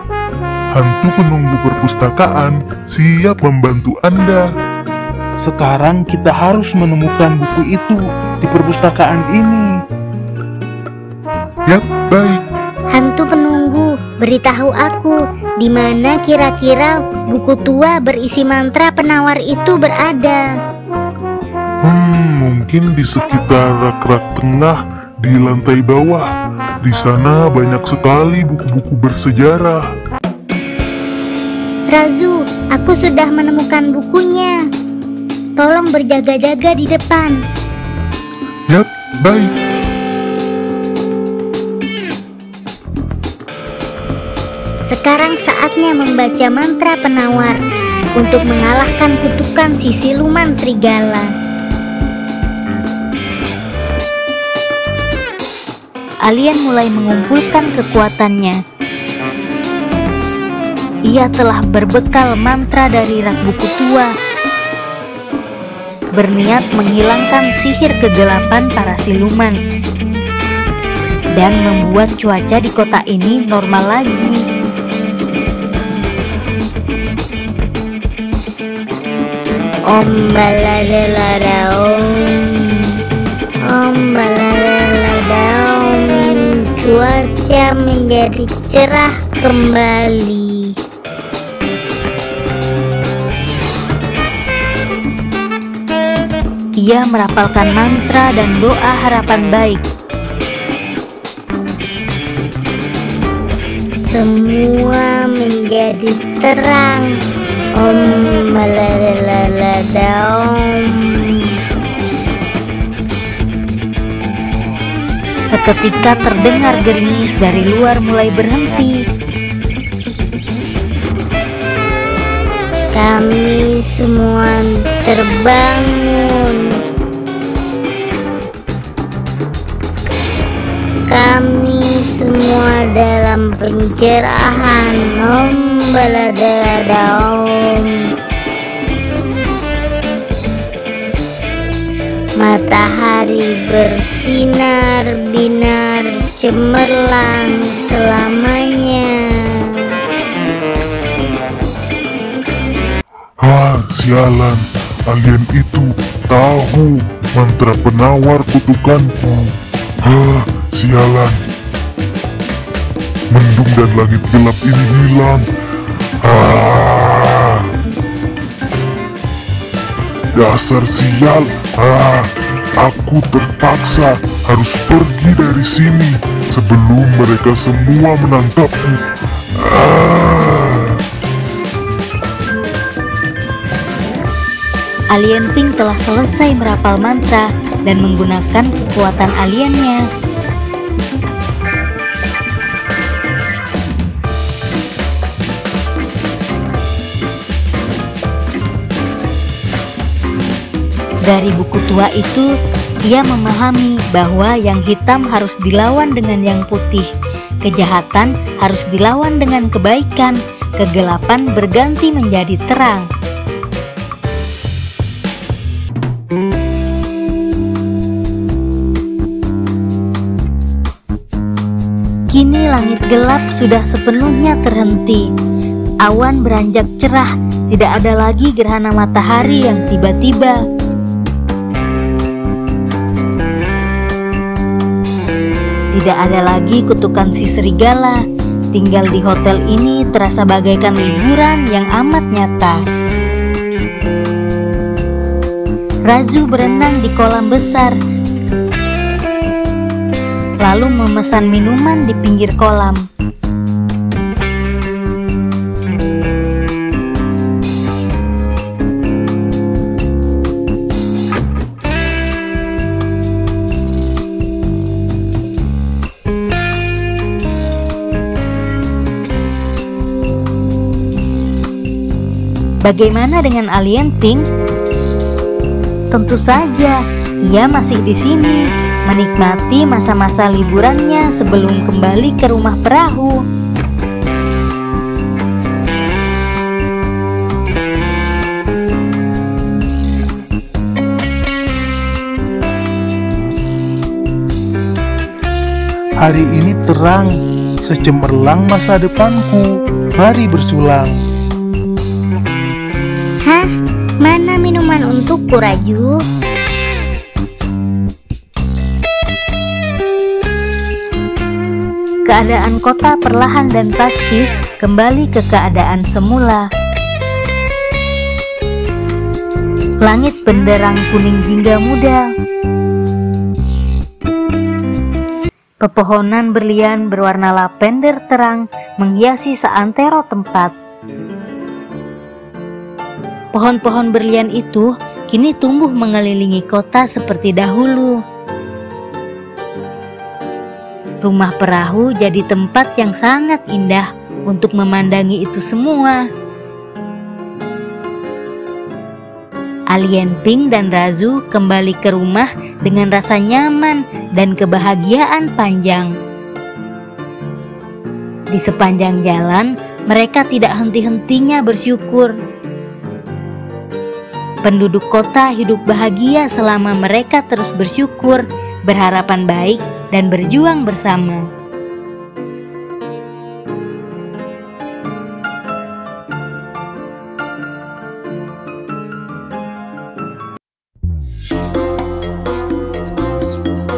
Hantu penunggu perpustakaan siap membantu Anda. Sekarang kita harus menemukan buku itu di perpustakaan ini. Yap, baik. Hantu penunggu, beritahu aku di mana kira-kira buku tua berisi mantra penawar itu berada. Hmm, mungkin di sekitar rak-rak tengah di lantai bawah. Di sana banyak sekali buku-buku bersejarah. Razu, aku sudah menemukan bukunya. Tolong berjaga-jaga di depan. Yap, baik. Sekarang saatnya membaca mantra penawar untuk mengalahkan kutukan si siluman serigala. Alien mulai mengumpulkan kekuatannya. Ia telah berbekal mantra dari rak buku tua. Berniat menghilangkan sihir kegelapan para siluman dan membuat cuaca di kota ini normal lagi. Om om Cuaca menjadi cerah kembali Ia merapalkan mantra dan doa harapan baik. Semua menjadi terang Om baladalada om Seketika terdengar gerimis dari luar mulai berhenti. Kami semua terbangun. Kami semua dalam pencerahan. Om baladada om. Matahari bersinar binar cemerlang selamanya. Ah, sialan. Alien itu tahu mantra penawar kutukanku. Ah, sialan. Mendung dan langit gelap ini hilang. Ah. Dasar sial. Ah, aku terpaksa harus pergi dari sini sebelum mereka semua menangkapku. Ah. Alien Pink telah selesai merapal mantra dan menggunakan kekuatan aliennya. Dari buku tua itu, ia memahami bahwa yang hitam harus dilawan dengan yang putih, kejahatan harus dilawan dengan kebaikan, kegelapan berganti menjadi terang. Kini langit gelap sudah sepenuhnya terhenti. Awan beranjak cerah, tidak ada lagi gerhana matahari yang tiba-tiba. Tidak ada lagi kutukan si serigala. Tinggal di hotel ini terasa bagaikan liburan yang amat nyata. Razu berenang di kolam besar, lalu memesan minuman di pinggir kolam. Bagaimana dengan alien Pink? Tentu saja, ia masih di sini, menikmati masa-masa liburannya sebelum kembali ke rumah perahu. Hari ini terang, secemerlang masa depanku. Mari bersulang. Hah? Mana minuman untukku, Raju? Keadaan kota perlahan dan pasti kembali ke keadaan semula. Langit benderang kuning jingga muda. Pepohonan berlian berwarna lavender terang menghiasi seantero tempat. Pohon-pohon berlian itu kini tumbuh mengelilingi kota seperti dahulu. Rumah perahu jadi tempat yang sangat indah untuk memandangi itu semua. Alien Pink dan Razu kembali ke rumah dengan rasa nyaman dan kebahagiaan panjang. Di sepanjang jalan, mereka tidak henti-hentinya bersyukur. Penduduk kota hidup bahagia selama mereka terus bersyukur, berharapan baik, dan berjuang bersama.